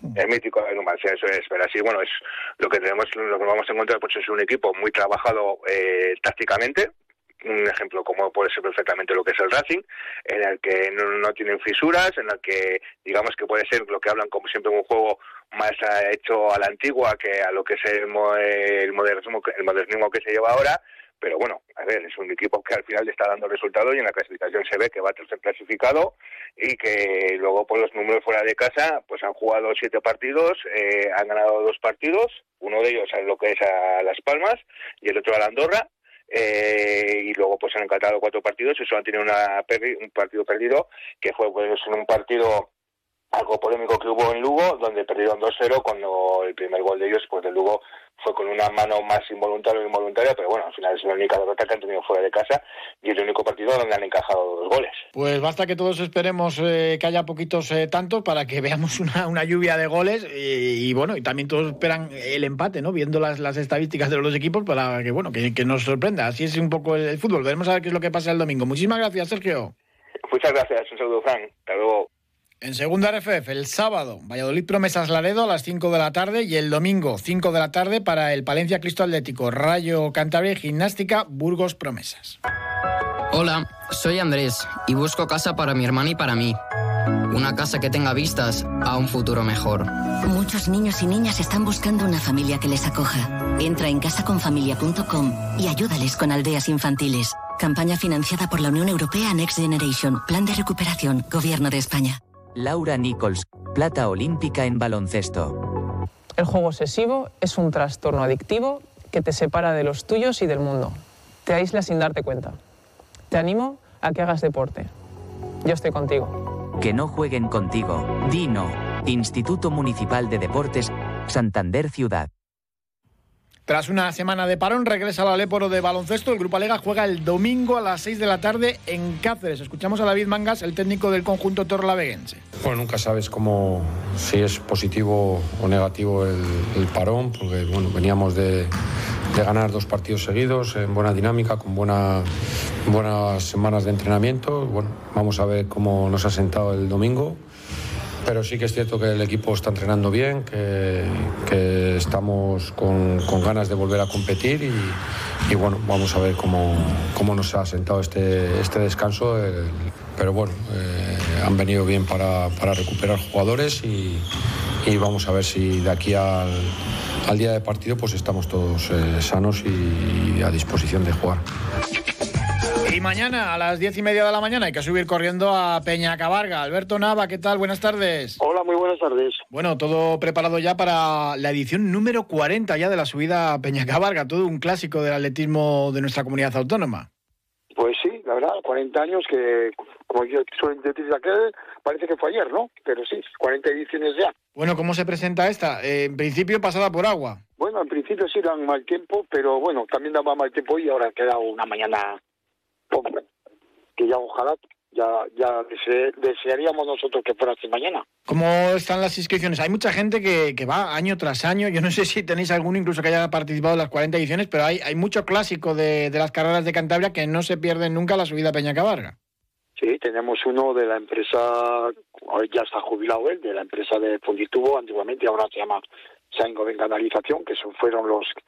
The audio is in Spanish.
El mítico del Numancia, eso es. Pero así, bueno, es lo que tenemos, lo que vamos a encontrar, pues es un equipo muy trabajado eh, tácticamente, un ejemplo como puede ser perfectamente lo que es el Racing, en el que no, tienen fisuras, en el que digamos que puede ser lo que hablan como siempre un juego más hecho a la antigua que a lo que es el, el modernismo, el modernismo que se lleva ahora, pero bueno, a ver, es un equipo que al final le está dando resultados y en la clasificación se ve que va a tercer clasificado y que luego por los números fuera de casa pues han jugado siete partidos, eh, han ganado dos partidos, uno de ellos es lo que es a Las Palmas y el otro a la Andorra, eh, y luego pues han encantado cuatro partidos y solo han tenido una un partido perdido que fue pues en un partido algo polémico que hubo en Lugo, donde perdieron 2-0 cuando el primer gol de ellos, pues de Lugo, fue con una mano más involuntaria o involuntaria, pero bueno, al final es la única derrota que han tenido fuera de casa y es el único partido donde han encajado dos goles. Pues basta que todos esperemos eh, que haya poquitos eh, tantos para que veamos una, una lluvia de goles y, bueno, y también todos esperan el empate, ¿no? Viendo las, las estadísticas de los dos equipos para que, bueno, que, que nos sorprenda. Así es un poco el, fútbol. Veremos a ver qué es lo que pasa el domingo. Muchísimas gracias, Sergio. Muchas gracias, un saludo, Frank. Hasta luego. En segunda RFF, el sábado, Valladolid Promesas Laredo a las 5 de la tarde y el domingo, 5 de la tarde, para el Palencia Cristo Atlético, Rayo Cantabria Gimnástica Burgos Promesas. Hola, soy Andrés y busco casa para mi hermana y para mí. Una casa que tenga vistas a un futuro mejor. Muchos niños y niñas están buscando una familia que les acoja. Entra en casaconfamilia.com y ayúdales con aldeas infantiles. Campaña financiada por la Unión Europea Next Generation, Plan de Recuperación, Gobierno de España. Laura Nichols, plata olímpica en baloncesto. El juego obsesivo es un trastorno adictivo que te separa de los tuyos y del mundo. Te aísla sin darte cuenta. Te animo a que hagas deporte. Yo estoy contigo. Que no jueguen contigo. Dino, Instituto Municipal de Deportes, Santander Ciudad. Tras una semana de parón, regresa al Aléporo de baloncesto. El Grupo Alega juega el domingo a las 6 de la tarde en Cáceres. Escuchamos a David Mangas, el técnico del conjunto torlaveguense. Bueno, nunca sabes cómo, si es positivo o negativo el, parón, porque bueno, veníamos de, ganar dos partidos seguidos en buena dinámica, con buena, buenas semanas de entrenamiento. Bueno, vamos a ver cómo nos ha sentado el domingo pero sí que es cierto que el equipo está entrenando bien, que, estamos con, ganas de volver a competir y, bueno, vamos a ver cómo, cómo nos ha sentado este, este descanso. Pero bueno, eh, han venido bien para, para recuperar jugadores y, y, vamos a ver si de aquí al, al día de partido pues estamos todos eh, sanos y a disposición de jugar. Y mañana a las diez y media de la mañana hay que subir corriendo a Peña Cabarga. Alberto Nava, ¿qué tal? Buenas tardes. Hola, muy buenas tardes. Bueno, todo preparado ya para la edición número 40 ya de la subida a Peña Cabarga, todo un clásico del atletismo de nuestra comunidad autónoma. Pues sí, la verdad, 40 años que, como yo suelen decir aquel, parece que fue ayer, ¿no? Pero sí, 40 ediciones ya. Bueno, ¿cómo se presenta esta? Eh, en principio pasada por agua. Bueno, en principio sí dan mal tiempo, pero bueno, también daba mal tiempo y ahora queda una mañana que ya ojalá ya ya dese, desearíamos nosotros que fuera así mañana. ¿Cómo están las inscripciones? Hay mucha gente que, que, va año tras año. Yo no sé si tenéis alguno incluso que haya participado en las 40 ediciones, pero hay, hay mucho clásico de, de las carreras de Cantabria que no se pierden nunca la subida a Peña Cabarga. Sí, tenemos uno de la empresa, hoy ya está jubilado él, de la empresa de Funditubo, antiguamente ahora se llama Saingo de Canalización, que son, fueron los